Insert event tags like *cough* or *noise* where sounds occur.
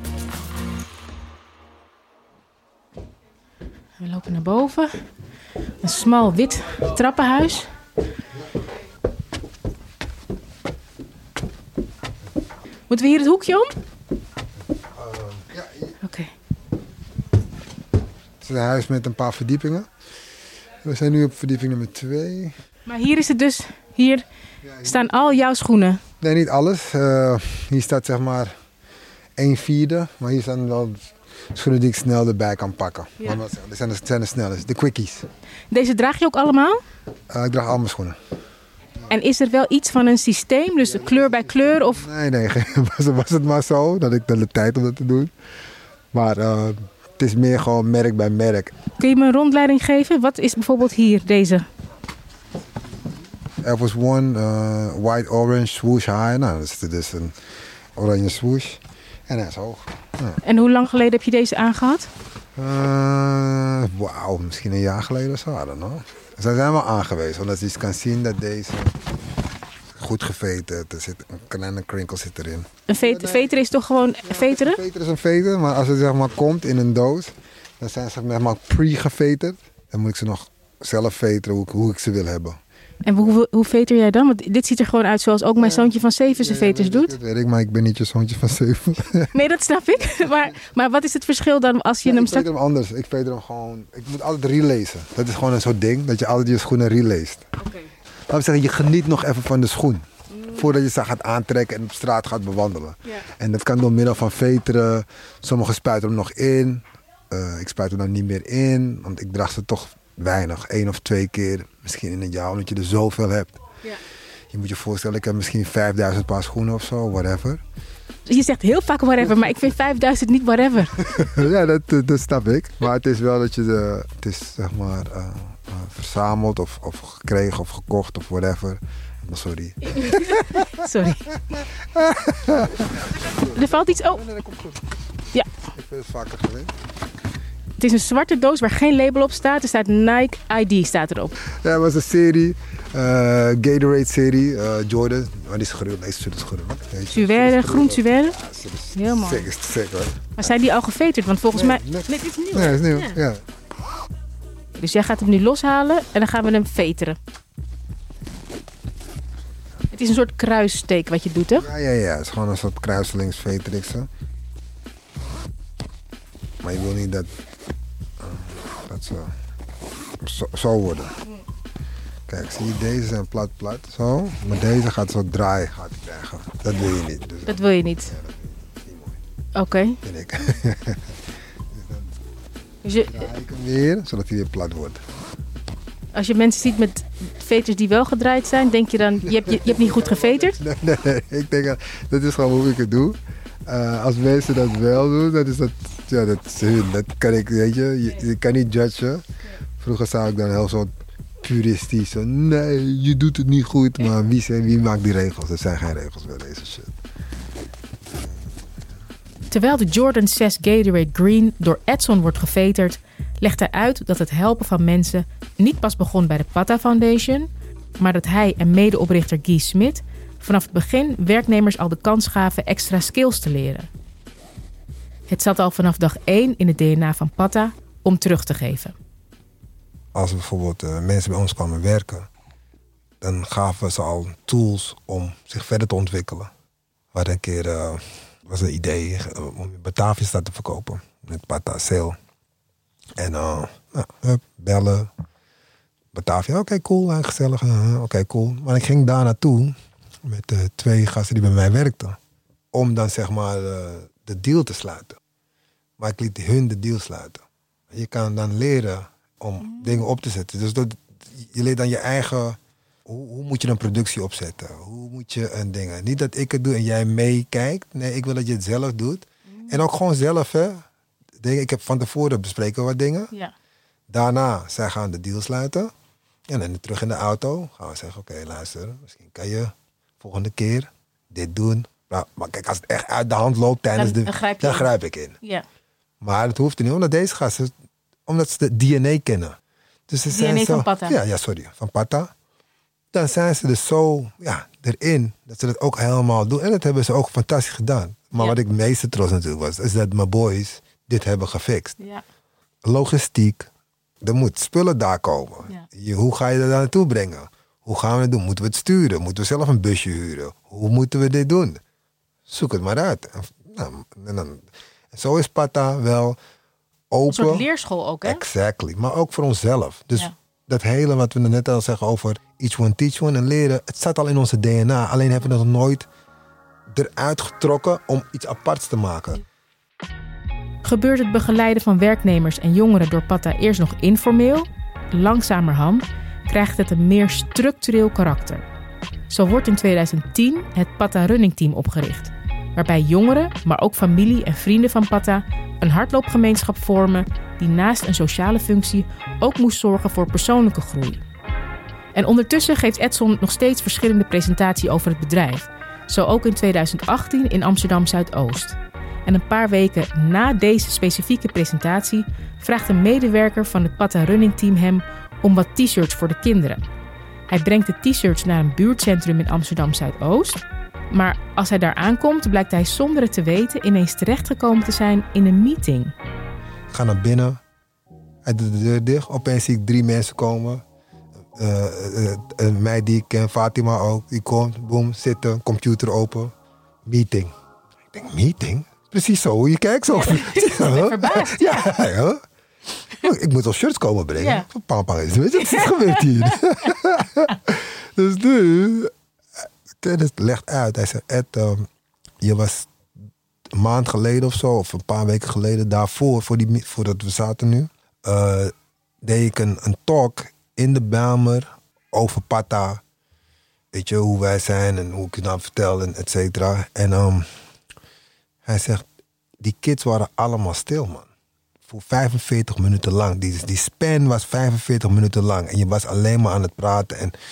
We lopen naar boven. Een smal wit trappenhuis. Moeten we hier het hoekje om? ja, Oké. het is een huis met een paar verdiepingen. We zijn nu op verdieping nummer twee. Maar hier is het dus. Hier staan al jouw schoenen. Nee, niet alles. Eh, hier staat zeg maar een vierde. Maar hier staan wel schoenen die ik snel erbij kan pakken. Ja. Maar Dit zijn de, zijn de snelste, de quickies. Deze draag je ook allemaal? Eh, ik draag al mijn schoenen. En is er wel iets van een systeem? Dus kleur bij kleur? Of... Nee, nee, *laughs* was, was het maar zo. Dat ik de tijd om dat te doen. Maar eh, het is meer gewoon merk bij merk. Kun je me een rondleiding geven? Wat is bijvoorbeeld hier, deze? Air Force One, eh, white orange swoosh high. Nou, dat is dus een oranje swoosh. En hij is hoog. Ja. En hoe lang geleden heb je deze aangehad? Eh, Wauw, misschien een jaar geleden of zo, I don't know. Ze zijn wel aangewezen, omdat je kan zien dat deze goed geveterd. Er zit een kleine krinkel zit erin. Een vet veter is toch gewoon veteren? Een veter is een veter, maar als het zeg maar komt in een doos, dan zijn ze zeg maar pre-geveterd. Dan moet ik ze nog zelf veteren hoe ik, hoe ik ze wil hebben. En hoe, hoe veter jij dan? Want dit ziet er gewoon uit zoals ook mijn zoontje van zeven zijn veters doet. Dat weet ik, maar ik ben niet je zoontje van zeven. *laughs* Nee, dat snap ik. *laughs* Maar, maar wat is het verschil dan als je Ja, hem ik veter hem anders. Ik veter hem gewoon. Ik moet altijd releasen. Dat is gewoon een soort ding dat je altijd je schoenen released. Laten we zeggen, je geniet nog even van de schoen. Voordat je ze gaat aantrekken en op straat gaat bewandelen. Ja. En dat kan door middel van veteren. Sommigen spuiten hem nog in. Eh, ik spuit hem dan niet meer in. Want ik draag ze toch weinig. één of twee keer. Misschien in een jaar. Omdat je er zoveel hebt. Ja. Je moet je voorstellen, ik heb misschien 5000 paar schoenen of zo. Whatever. Je zegt heel vaak whatever, maar ik vind 5000 niet whatever. *laughs* ja, dat, dat, snap ik. Maar het is wel dat je de, het is zeg maar eh, eh, verzameld of, of gekregen of gekocht of whatever. Maar sorry. *laughs* Sorry. *laughs* Er valt iets... Oh. Ja. Ik vind het vaker gewend. Het is een zwarte doos waar geen label op staat. Er staat Nike ID staat erop. Ja, het was een serie, eh, Gatorade serie, eh, Jordan. Maar die is geruild, nee, is geruild. Nee, Suède, groen suède. Ja, Heel mooi. Sick hoor. Maar zijn die al geveterd? Want volgens Nee, mij... nee. Dit is nieuw. Nee, dat is nieuw. Ja. Ja. Dus jij gaat hem nu loshalen en dan gaan we hem veteren. Het is een soort kruissteek wat je doet, toch? Ja, ja, ja. Het is gewoon een soort kruiselingsveterikse. Maar je wil niet dat, dat zo, zo worden. Kijk, zie je, deze zijn plat plat, zo. Maar deze gaat zo draai gaat krijgen. Dat wil je niet. Dus Dat wil je niet. Oké. vind ik. *laughs* Dus je, Draai ik hem weer, zodat hij weer plat wordt. als je mensen ziet met veters die wel gedraaid zijn, denk je dan, je hebt, je, je hebt niet goed *laughs* geveterd? Nee, nee, nee. Ik denk, dat- dat is gewoon hoe ik het doe. Eh, als mensen dat wel doen, dat is dat, ja, dat is hun. Dat kan ik, weet je, je, je kan niet judgen Vroeger zou ik dan heel zo puristisch. Zo, nee, je doet het niet goed. Maar wie, zijn, wie maakt die regels? Er zijn geen regels bij deze shit. Terwijl de Jordan 6 Gatorade Green door Edson wordt geveterd, legt hij uit dat het helpen van mensen niet pas begon bij de Pata Foundation, maar dat hij en medeoprichter Guy Smit vanaf het begin werknemers al de kans gaven extra skills te leren. Het zat al vanaf dag 1 in het DNA van Pata om terug te geven. Als bijvoorbeeld eh, mensen bij ons kwamen werken, dan gaven we ze al tools om zich verder te ontwikkelen. Hadden een keer eh, was een idee eh, om Batavia's te verkopen met Pata Sale. En nou, bellen. Batavia, oké, cool, gezellig. oké, cool. Maar ik ging daar naartoe met eh, twee gasten die bij mij werkten. Om dan zeg maar eh, de deal te sluiten. Maar ik liet hun de deal sluiten. Je kan dan leren om dingen op te zetten. Dus dat, je leert dan je eigen... Hoe, hoe moet je een productie opzetten? Hoe moet je een ding... Niet dat ik het doe en jij meekijkt. Nee, ik wil dat je het zelf doet. En ook gewoon zelf, hè. Dingen, ik heb van tevoren bespreken wat dingen. Ja. Daarna, zij gaan de deal sluiten. En dan terug in de auto gaan we zeggen, oké, luister, misschien kan je volgende keer dit doen. Maar, maar kijk, als het echt uit de hand loopt tijdens Dan- de... dan grijp dan grijp ik in. ja. Maar het hoeft er niet, omdat deze gasten, omdat ze de DNA kennen. Dus ze zijn DNA zo, van Pata. Ja, ja, sorry, van Pata. Dan zijn ze dus zo ja, erin dat ze dat ook helemaal doen. En dat hebben ze ook fantastisch gedaan. Maar Ja. wat ik het meeste trots natuurlijk was, is dat mijn boys dit hebben gefixt. ja. Logistiek, er moet spullen daar komen. Ja. Je, hoe ga je dat naartoe brengen? Hoe gaan we het doen? Moeten we het sturen? Moeten we zelf een busje huren? Hoe moeten we dit doen? Zoek het maar uit. En, nou, en dan, en zo is Pata wel Een open. soort leerschool ook, hè? Exactly. Maar ook voor onszelf. Dus Ja. dat hele wat we net al zeggen over each one teach one en leren, het staat al in onze DNA. Alleen hebben we het nog nooit eruit getrokken om iets aparts te maken. Gebeurt het begeleiden van werknemers en jongeren door Pata eerst nog informeel, langzamerhand krijgt het een meer structureel karakter. Zo wordt in 2010 het Pata Running Team opgericht, waarbij jongeren, maar ook familie en vrienden van Pata een hardloopgemeenschap vormen die naast een sociale functie ook moest zorgen voor persoonlijke groei. En ondertussen geeft Edson nog steeds verschillende presentaties over het bedrijf, zo ook in 2018 in Amsterdam Zuidoost. En een paar weken na deze specifieke presentatie vraagt een medewerker van het Pata Running Team hem om wat t-shirts voor de kinderen. Hij brengt de t-shirts naar een buurtcentrum in Amsterdam Zuidoost. Maar als hij daar aankomt, blijkt hij zonder het te weten ineens terechtgekomen te zijn in een meeting. Ik ga naar binnen. Hij doet de deur dicht. Opeens zie ik drie mensen komen. Eh, eh, een meid die ik ken, Fatima ook. Die komt, boom, zitten, computer open. Meeting. Ik denk, meeting? Precies zo, je kijkt zo. *laughs* *laughs* Verbaasd, Ja, huh? Oh, Ik moet al shirts komen brengen. Ja. Papa is weet je, wat is gebeurd hier? *laughs* dus nu, Dennis legt uit. Hij zegt, Ed, ehm, je was een maand geleden of zo, of een paar weken geleden, daarvoor, voor die, voordat we zaten nu, eh, deed ik een, een talk in de Bijlmer over Pata. Weet je, hoe wij zijn en hoe ik het nou vertel en et cetera. En ehm, hij zegt, die kids waren allemaal stil, man. Voor 45 minuten lang. Die, die span was 45 minuten lang. En je was alleen maar aan het praten. En